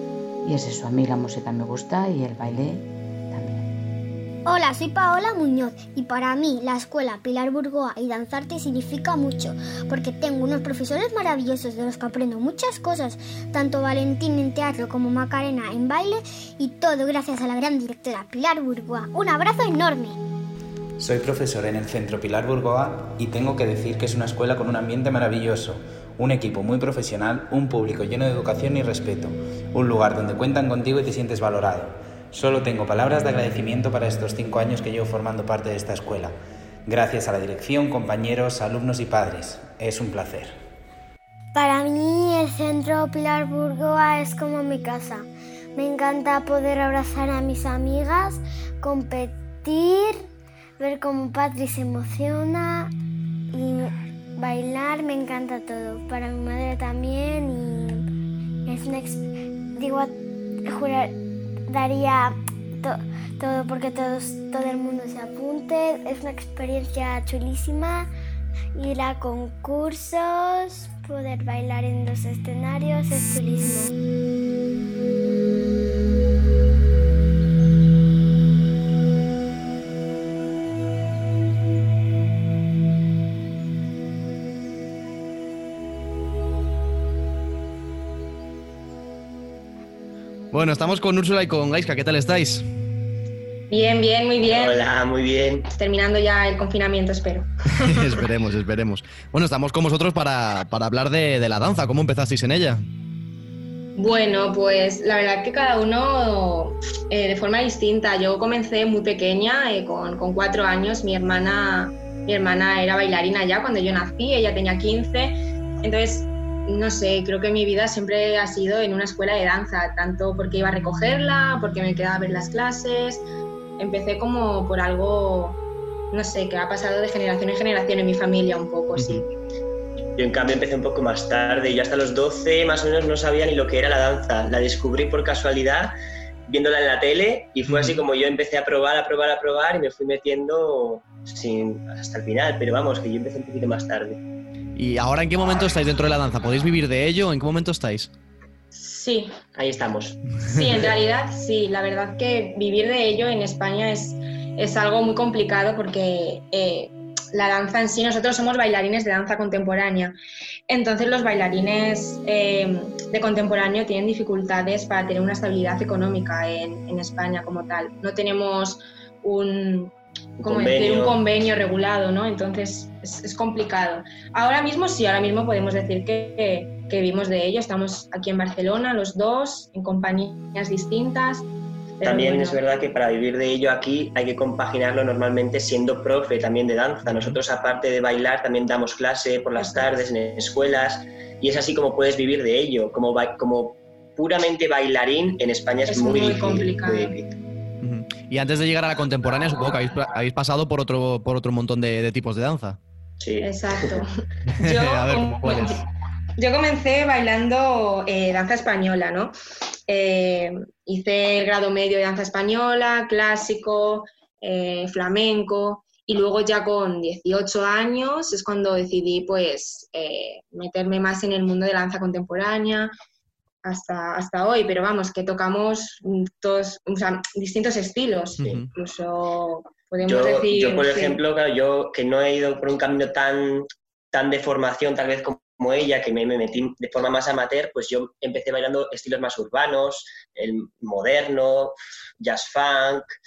Y es eso, a mí la música me gusta y el baile también. Hola, soy Paola Muñoz y para mí la escuela Pilar Burgoa y danzarte significa mucho, porque tengo unos profesores maravillosos de los que aprendo muchas cosas, tanto Valentín en teatro como Macarena en baile y todo gracias a la gran directora Pilar Burgoa. Un abrazo enorme. Soy profesor en el Centro Pilar Burgoa y tengo que decir que es una escuela con un ambiente maravilloso, un equipo muy profesional, un público lleno de educación y respeto, un lugar donde cuentan contigo y te sientes valorado. Solo tengo palabras de agradecimiento para estos cinco años que llevo formando parte de esta escuela. Gracias a la dirección, compañeros, alumnos y padres. Es un placer. Para mí el Centro Pilar Burgoa es como mi casa. Me encanta poder abrazar a mis amigas, competir ver cómo Patri se emociona y bailar me encanta todo. Para mi madre también y es una digo jurar daría todo porque todos todo el mundo se apunte. Es una experiencia chulísima ir a concursos, poder bailar en los escenarios es chulísimo. Bueno, estamos con Úrsula y con Gaiska, ¿qué tal estáis? Bien, bien, muy bien. Hola, muy bien. Terminando ya el confinamiento, espero. esperemos, esperemos. Bueno, estamos con vosotros para, hablar de, la danza. ¿Cómo empezasteis en ella? Bueno, pues la verdad que cada uno eh, de forma distinta. Yo comencé muy pequeña, eh, con, con, cuatro años. Mi hermana, mi hermana era bailarina ya cuando yo nací, ella tenía 15. Entonces no sé, creo que mi vida siempre ha sido en una escuela de danza, tanto porque iba a recogerla, porque me quedaba a ver las clases. Empecé como por algo, no sé, que ha pasado de generación en generación en mi familia un poco, sí. Yo en cambio empecé un poco más tarde, yo hasta los 12 más o menos no sabía ni lo que era la danza. La descubrí por casualidad viéndola en la tele y fue así como yo empecé a probar, a probar, a probar y me fui metiendo sin, hasta el final, pero vamos, que yo empecé un poquito más tarde. ¿Y ahora en qué momento estáis dentro de la danza? ¿Podéis vivir de ello? ¿En qué momento estáis? Sí. Ahí estamos. Sí, en realidad sí. La verdad que vivir de ello en España es, es algo muy complicado porque eh, la danza en sí, nosotros somos bailarines de danza contemporánea. Entonces los bailarines eh, de contemporáneo tienen dificultades para tener una estabilidad económica en, en España como tal. No tenemos un, como decir, un convenio regulado, ¿no? Entonces es, complicado. Ahora mismo sí, ahora mismo podemos decir que, que, vivimos de ello. Estamos aquí en Barcelona los dos, en compañías distintas. También es verdad que para vivir de ello aquí hay que compaginarlo normalmente siendo profe también de danza. Nosotros aparte de bailar también damos clase por las tardes en escuelas y es así como puedes vivir de ello. Como, como puramente bailarín en España es, muy, complicado. Y antes de llegar a la contemporánea, supongo que habéis, pasado por otro, por otro montón de, tipos de danza. Sí. Exacto. Yo, comencé bailando eh, danza española, ¿no? Eh, hice el grado medio de danza española, clásico, eh, flamenco, y luego ya con 18 años es cuando decidí pues meterme más en el mundo de la danza contemporánea, hasta, hasta hoy, pero vamos, que tocamos todos, o sea, distintos estilos, incluso podemos yo, decir... Yo, por ejemplo, yo que no he ido por un camino tan, tan de formación tal vez como ella, que me, me, metí de forma más amateur, pues yo empecé bailando estilos más urbanos, el moderno, jazz funk,